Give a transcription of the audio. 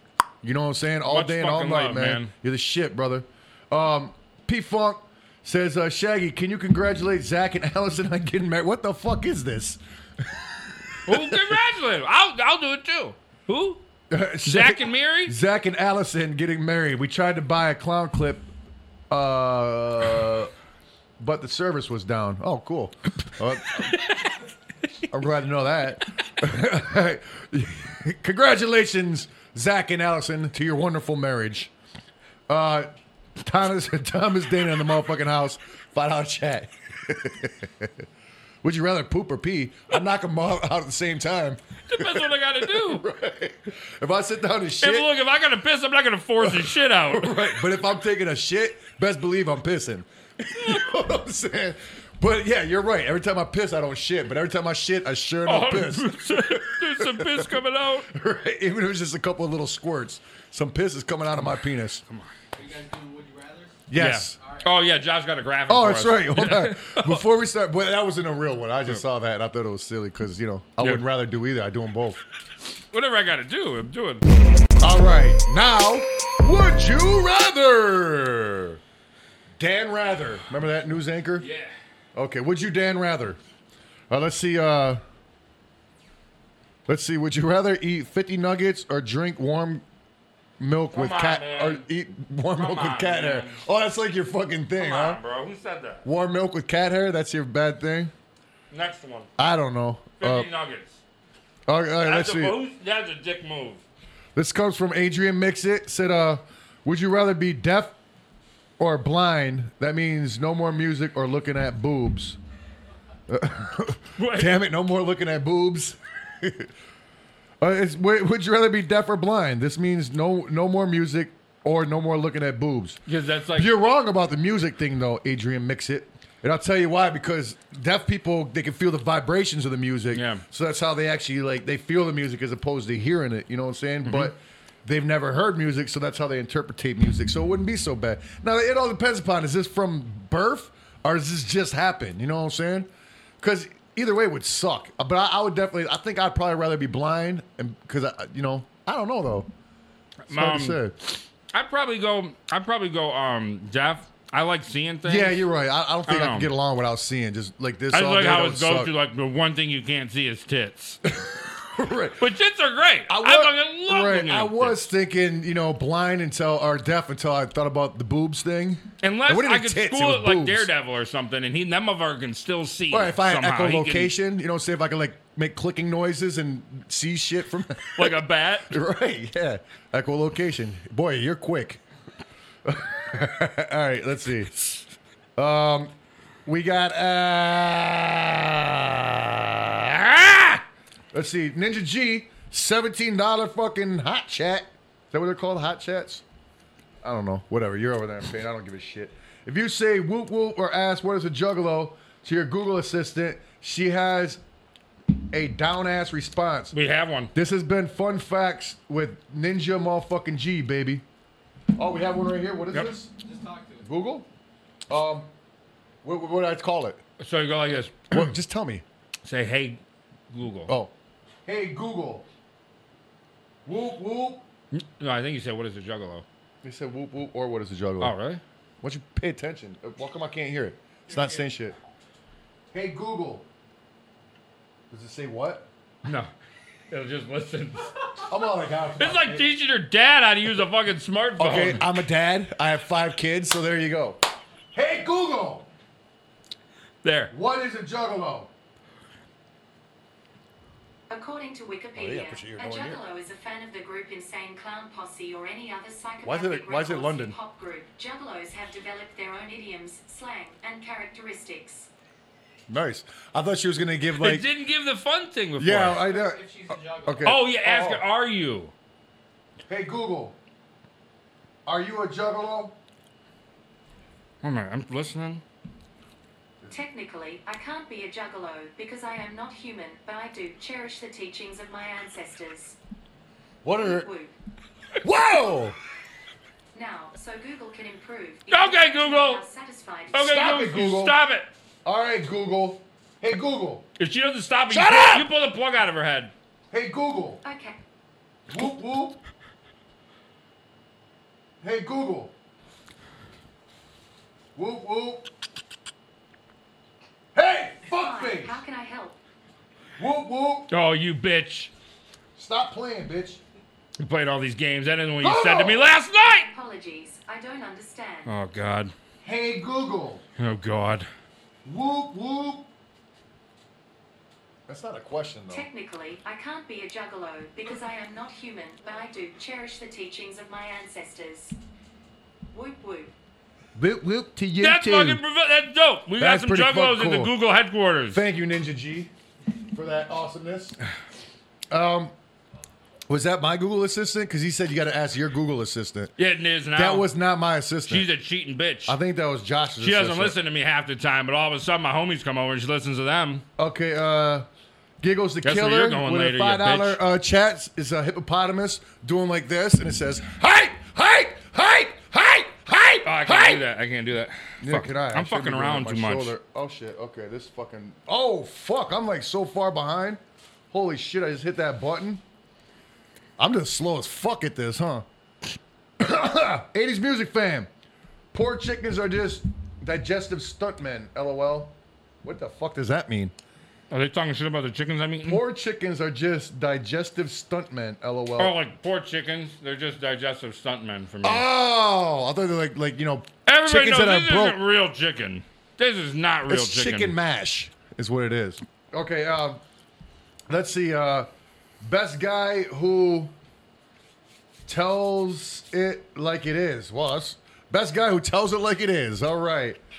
You know what I'm saying? All Much day and all fucking night, love, man. man. You're the shit, brother. Um, P Funk says, uh, Shaggy, can you congratulate Zach and Allison on getting married? What the fuck is this? Who congratulate him? I'll I'll do it too. Who? Zach and Mary? Zach and Allison getting married. We tried to buy a clown clip, uh, but the service was down. Oh, cool. Uh, I'm glad to know that. Congratulations, Zach and Allison, to your wonderful marriage. Uh, Thomas, Thomas Dana in the motherfucking house. Find out chat. Would you rather poop or pee? I'd knock them all out at the same time. Depends what I gotta do. If I sit down and shit, If look, if I gotta piss, I'm not gonna force the shit out. Right, but if I'm taking a shit, best believe I'm pissing. you know what I'm saying? But yeah, you're right. Every time I piss, I don't shit. But every time I shit, I sure enough Oh. piss. 100%. There's some piss coming out. Right? Even if it's just a couple of little squirts, some piss is coming out of my penis. Are you guys doing Would You Rather? Yes. Yeah. Oh yeah, Josh got a graphic. Oh, for us. that's right. Hold on. Before we start, but that wasn't a real one. I just saw that and I thought it was silly because you know I Yeah. wouldn't rather do either. I do them both. Whatever I gotta do, I'm doing. All right, now would you rather? Dan Rather, remember that news anchor? Yeah. Okay, would you Dan rather? Uh, let's see. Uh, let's see. Would you rather eat fifty nuggets or drink warm milk with on, cat man. or eat warm milk with on, cat hair? man. Oh, that's like your fucking thing, Come huh? on, bro. Who said that? Warm milk with cat hair. That's your bad thing. Next one. I don't know. Uh, Fifty nuggets. all right, all right, That's let's a see. move. That's a dick move. This comes from Adrian Mixit. Said, uh, "Would you rather be deaf or blind? That means no more music or looking at boobs." Wait. Damn it, no more looking at boobs. uh, it's, would, would you rather be deaf or blind? This means no no more music or no more looking at boobs. Because that's like You're wrong about the music thing though, Adrian Mix it. And I'll tell you why because deaf people they can feel the vibrations of the music. Yeah. So that's how they actually like they feel the music as opposed to hearing it, you know what I'm saying? Mm-hmm. But they've never heard music, so that's how they interpretate music. So it wouldn't be so bad. Now it all depends upon is this from birth or does this just happen? You know what I'm saying? Cuz either way would suck. Uh, But I, I would definitely I think I'd probably rather be blind and cuz I you know, I don't know though. It's hard to Um, say. I'd probably go. I'd probably go. Um, Jeff. I like seeing things. Yeah, you're right. I, I don't think I, I can know. get along without seeing just like this. I just all like day, how that it would goes suck. to like the one thing you can't see is tits. right. But tits are great. I, wa- fucking love right, looking at I tits. was thinking, you know, blind until or deaf until I thought about the boobs thing. Unless It wasn't I even could tits, school was it, like boobs. Daredevil or something, and he them of her can still see. Or if I had somehow. He can- echolocation, you know, say if I could like make clicking noises and see shit from. like a bat. right. Yeah. Echolocation. Boy, you're quick. All right. Let's see. Um, we got. Uh, let's see. Ninja G, seventeen dollar fucking hot chat. Is that what they're called? Hot chats. I don't know. Whatever. You're over there in pain. I don't give a shit. If you say whoop whoop or ask what is a juggalo to your Google assistant, she has a down ass response. We have one. This has been Fun Facts with Ninja Motherfucking G, baby. Oh, we have one right here. What is Yep. this? Just talk to us. Google? Um, what, what, what did I call it? So you go like this. What, just tell me. Say, hey, Google. Oh. Hey, Google. Whoop, whoop. No, I think you said, what is a juggalo? They said whoop, whoop, or what is a juggler? Oh, really? Why don't you pay attention? Uh, Why come I can't hear it? It's not saying shit. Hey, Google. Does it say what? No. It'll just listen. I'm all like, out. It's like teaching your dad how to use a fucking smartphone. Okay, I'm a dad. I have five kids, so there you go. Hey, Google. There. What is a juggalo? According to Oh, yeah, Wikipedia, but you're a going here. juggalo is a fan of the group Insane Clown Posse or any other psychopathic Why is it- why is it rap or London? hip-hop group. Juggalos have developed their own idioms, slang, and characteristics. Nice. I thought she was gonna give They like. didn't give the fun thing before. Yeah, I know. Uh, If she's a juggalo. Okay. oh yeah, ask her. Are you? Hey Google, are you a juggalo? Hold on, I'm listening. Technically, I can't be a juggalo because I am not human, but I do cherish the teachings of my ancestors. What are? Whoop, whoop. Whoa! Now, so Google can improve. Okay, Google. How satisfied. Okay, Stop Google, it, Google. Stop it. All right, Google. Hey Google. If she doesn't stop it, Shut you, up! Pull, you pull the plug out of her head. Hey Google. Okay. Whoop whoop. Hey Google. Whoop whoop. Hey, Hi, how can I help? Whoop whoop. Oh, you bitch! Stop playing, bitch. You played all these games. That isn't what you said to Oh! me last night. Apologies, I don't understand. Oh God. Hey Google. Oh God. Whoop whoop. That's not a question though. Technically, I can't be a juggalo because I am not human, but I do cherish the teachings of my ancestors. Whoop whoop. Whoop whoop to you That's fucking. provo- That's dope. We That's got some pretty juggalos fucking at the cool. Google headquarters. Thank you, Ninja G, for that awesomeness. Um, was that my Google assistant? Because he said you got to ask your Google assistant. yeah, it is now. That was not my assistant. She's a cheating bitch. I think that was Josh's. She doesn't assistant. listen to me half the time, but all of a sudden my homies come over and she listens to them. Okay, uh, Giggles the Guess where killer you're going with later, a you five dollar bitch. uh, chat is a hippopotamus doing like this, and it says hype, hype, hype, hype, hype. Oh, I can't hype. do that. I can't do that. Yeah, Fuck. can I? I I'm shouldn't be fucking doing around it on too my much. shoulder. Oh shit. Okay, this fucking. Oh fuck! I'm like so far behind. Holy shit! I just hit that button. I'm just slow as fuck at this, huh? 80s music fam. Poor chickens are just digestive stuntmen. LOL. What the fuck does that mean? Are they talking shit about the chickens I'm eating? Poor chickens are just digestive stuntmen. LOL. Oh, like poor chickens. They're just digestive stuntmen for me. Oh, I thought they're like like you know Everybody chickens knows that this are broke. isn't real chicken. This is not real It's chicken. mash is what it is. Okay, um, let's see. Uh, best guy who tells it like it is was best guy who tells it like it is. All right,